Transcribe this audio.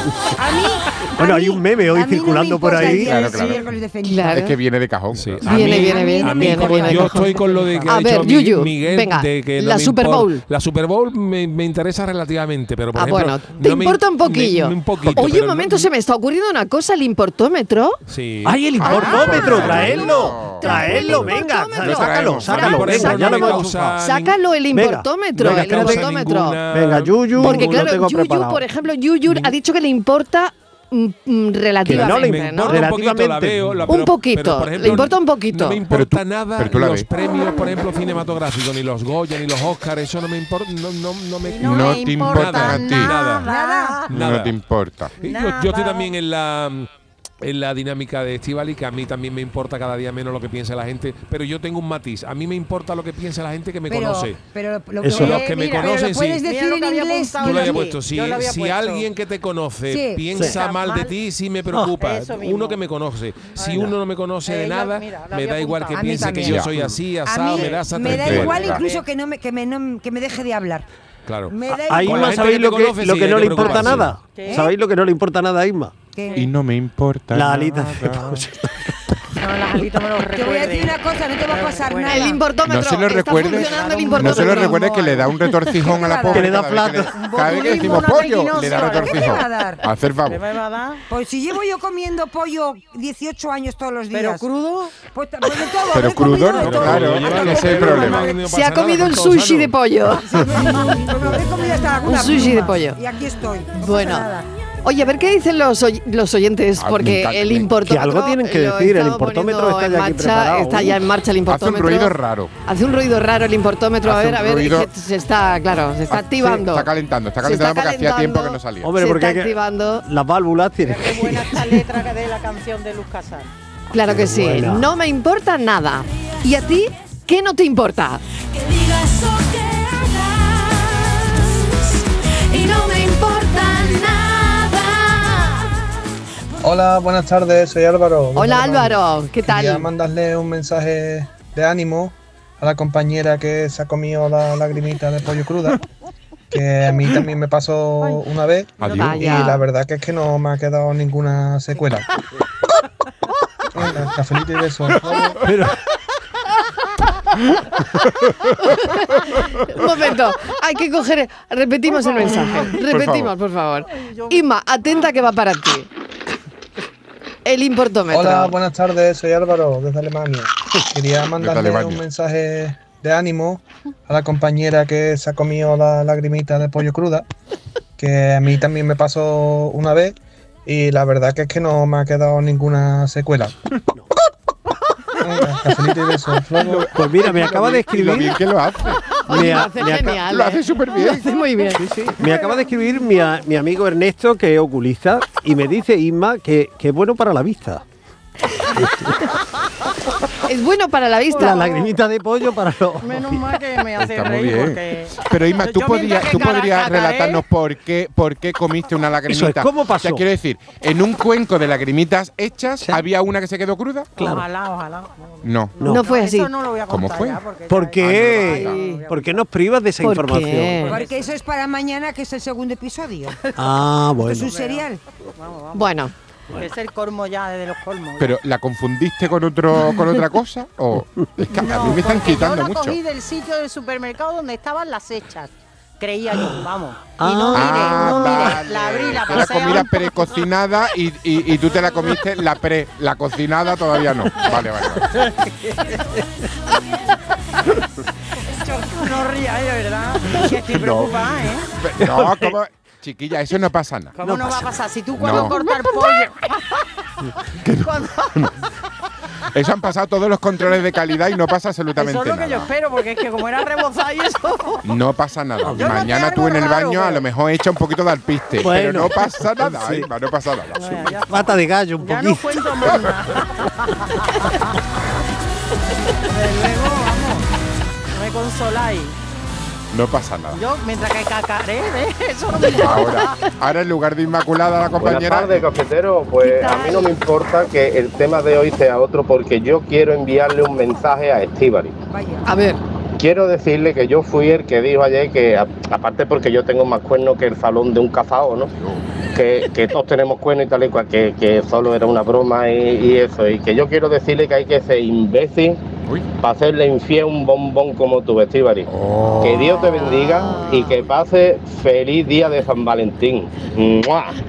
A mí. Bueno, a hay mí- un meme hoy a mí no me circulando por importa el ahí. día de Claro, claro. miércoles de ceniza. Claro. Es que viene de cajón. Sí. A Viene, mí- viene, viene, a mí viene, con- viene. Yo estoy con lo de que A ha ver, dicho Mi- Yuyu, Miguel venga, de que no la me Super impor- Bowl. La Super Bowl me, me interesa relativamente, pero por Ah, ejemplo, bueno, te no me- importa un me- poquillo. un poquito, Oye, pero un no- momento, se me está ocurriendo una cosa, el importómetro. Sí. ¡Ay, el importómetro! Ah, ¡Traedlo! traedlo. ¡Traedlo! Venga, Importómetro. sácalo, Traemos, sácalo. por Venga, ejemplo, ya lo no me hemos causa- usado. Sácalo el Venga, importómetro, venga, el causa importómetro. Venga, Yuyu, Porque lo claro, tengo Yuyu, preparado. por ejemplo, Yuyu ha dicho que le importa mm, mm, le relativamente, me importa, ¿no? importa un poquito, la Relativamente. veo, la- Un poquito, por le importa un poquito. No me Pero importa tú- nada pero tú la los ves. premios, por ejemplo, cinematográficos, ni los Goya, ni los Oscars, eso no me importa, no, no, no me No nada, me te importa importa a ti. nada. Nada. nada. No te importa. Y Yo, Nada. yo estoy también en la en la dinámica de Estivali, que a mí también me importa cada día menos lo que piense la gente, pero yo tengo un matiz, a mí me importa lo que piensa la gente que me Pero, conoce. pero lo Eso. puedes- Los que me pero lo conocen, sí. puedes Mira decir lo que en había inglés. apuntado Yo lo había sí, puesto, si, yo lo había si puesto. alguien que te conoce Sí. piensa Sí. mal de Mal. ti, sí me preocupa. Eso mismo. uno que me conoce. Si Venga. uno no me conoce Eh, de lo- nada, mira, lo me había da igual que apuntado. A mí piense que yo también. soy así, A asado, mí me da esa me da tristeza. igual Venga. incluso que no me, que me, no- que me deje de hablar. Claro. Me da A Con igual. la Isma, gente ¿sabéis que lo te que, conoce, lo sí, que hay no que le importa preocuparse. nada? ¿Qué? ¿Sabéis lo que no le importa nada a Isma? Que- Y no me importa. La alita de nada. pollo. No, las alitas me lo Te voy a decir recuerden. una cosa, no te va a pasar Bueno. nada. El importómetro. No se lo está recuerde, funcionando el no se importómetro. lo recuerde que le da un retorcijón a la pobre. Que le da cada vez que plata. le- Cada vez que decimos Botulismo, pollo, le da una ¿Qué te retorcijón. va a dar? Hacer ¿Qué favor. me va a dar? Pues si llevo yo comiendo pollo 18 años todos los días. ¿Pero crudo? Pues, ta- pues de todo, Pero he comido de crudo, no, todo. claro, Hasta lleva he que comido ese es el problema. una vez. Se ha comido un sushi de pollo. Pues he comido hasta alguna Un sushi de pluma. pollo. Y aquí estoy. no pasa Bueno. nada. Oye, a ver qué dicen los, oy- los oyentes, Ah, me porque encanta, el me- importómetro. Que algo tienen que lo decir, el estamos importómetro poniendo está en ya aquí marcha, preparado. Está ya en marcha el Hace un importómetro. ruido raro. Hace un ruido raro el importómetro. A Hace ver, un a ver, ruido- es que se está, claro, se está Ah, sí, activando. está calentando, está Se calentando porque hacía tiempo que no salía. Hombre, se porque está hay que- activando. las válvulas tienen Mira qué buena esta letra de la canción de Luz Casal. Claro que sí. buena. No me importa nada. ¿Y a ti qué no te importa? que digas o que hagas y no me importa nada. Hola, buenas tardes, soy Álvaro. Hola Álvaro, ¿qué Quería tal? mandarle un mensaje de ánimo a la compañera que se ha comido la lagrimita de pollo cruda, que a mí también me pasó una vez Adiós. y Vaya. la verdad que es que no me ha quedado ninguna secuela. Venga, Cafelito y besos. Pero, Un momento, hay que coger. Repetimos el mensaje. Repetimos, por favor. Inma, atenta que va para ti. El importómetro. Hola, buenas tardes, soy Álvaro desde Alemania. Quería mandarle Alemania. un mensaje de ánimo a la compañera que se ha comido la lagrimita de pollo cruda, que a mí también me pasó una vez y la verdad que es que no me ha quedado ninguna secuela. Venga, cafelito y besos, hasta luego. pues mira, me acaba de Y lo escribir. bien que lo hace. Oye, me lo a- hace me aca- genial. Lo ¿eh? hace súper Lo bien. hace muy bien. Me acaba de escribir mi, a- mi amigo Ernesto, que es oculista, y me dice Isma que, que es bueno para la vista. Es bueno para la vista. La lagrimita de pollo para los. Menos mal que me hace Está muy reír bien. porque... Pero Isma, tú, Yo mientras podrías, que tú podrías caracataré- relatarnos por qué, por qué comiste una lagrimita. Eso es, ¿cómo pasó? O sea, quiero decir, en un cuenco de lagrimitas hechas, ¿había una que se quedó cruda? Ojalá, ojalá. No. No, fue así. Eso no lo voy a ¿Cómo contar fue? ya, porque ¿Por ya- Ah, qué? ¿Por qué nos privas de esa ¿Por información? qué? Porque eso es para mañana, que es el segundo episodio. Ah, Es bueno. un serial. Bueno, Es el colmo ya, de los colmos. ¿Pero la confundiste con otro con otra cosa? O es que a mí me están porque quitando yo la mucho. cogí del sitio del supermercado donde estaban las hechas. Creía yo, vamos. y no miré, Ah, no miré. vale. La abrí, la Era pasé a comida un- precocinada y, y, y tú te la comiste la pre, la cocinada todavía no. Vale, vale, vale. No rías, de verdad. Que estoy No. preocupada, ¿eh? Pe- No, como- chiquilla, eso no pasa nada. ¿Cómo no, va a pasar? Si tú cuando No. cortar pollo. Cuando- Eso han pasado todos los controles de calidad y no pasa absolutamente Eso es lo que yo nada. espero, porque es que como era rebozada y eso. No pasa nada. Yo Mañana noté tú algo en el raro, baño a pero- lo mejor echa un poquito de alpiste, Bueno. pero no pasa nada, Sí. Inma, no pasa nada. Bueno, ya, Pata de gallo, un ya no poquito. cuento más nada. Desde luego, vamos. Me consoláis. No pasa nada. Yo, mientras que cacaré, ¿eh? Eso no me Ahora, ahora en lugar de Inmaculada la Buenas compañera, tardes, cafetero. Pues a mí no me importa que el tema de hoy sea otro porque yo quiero enviarle un mensaje a Estíbaliz. Vaya. a ver, Quiero decirle que yo fui el que dijo ayer que, a- aparte porque yo tengo más cuernos que el salón de un cafao, ¿no? Que, que todos tenemos cuernos y tal y cual, que, que solo era una broma y, y eso. Y que yo quiero decirle que hay que ser imbécil para hacerle infiel un bombón como tu Estíbaliz. Que Dios te bendiga y que pase feliz día de San Valentín. ¡Mua!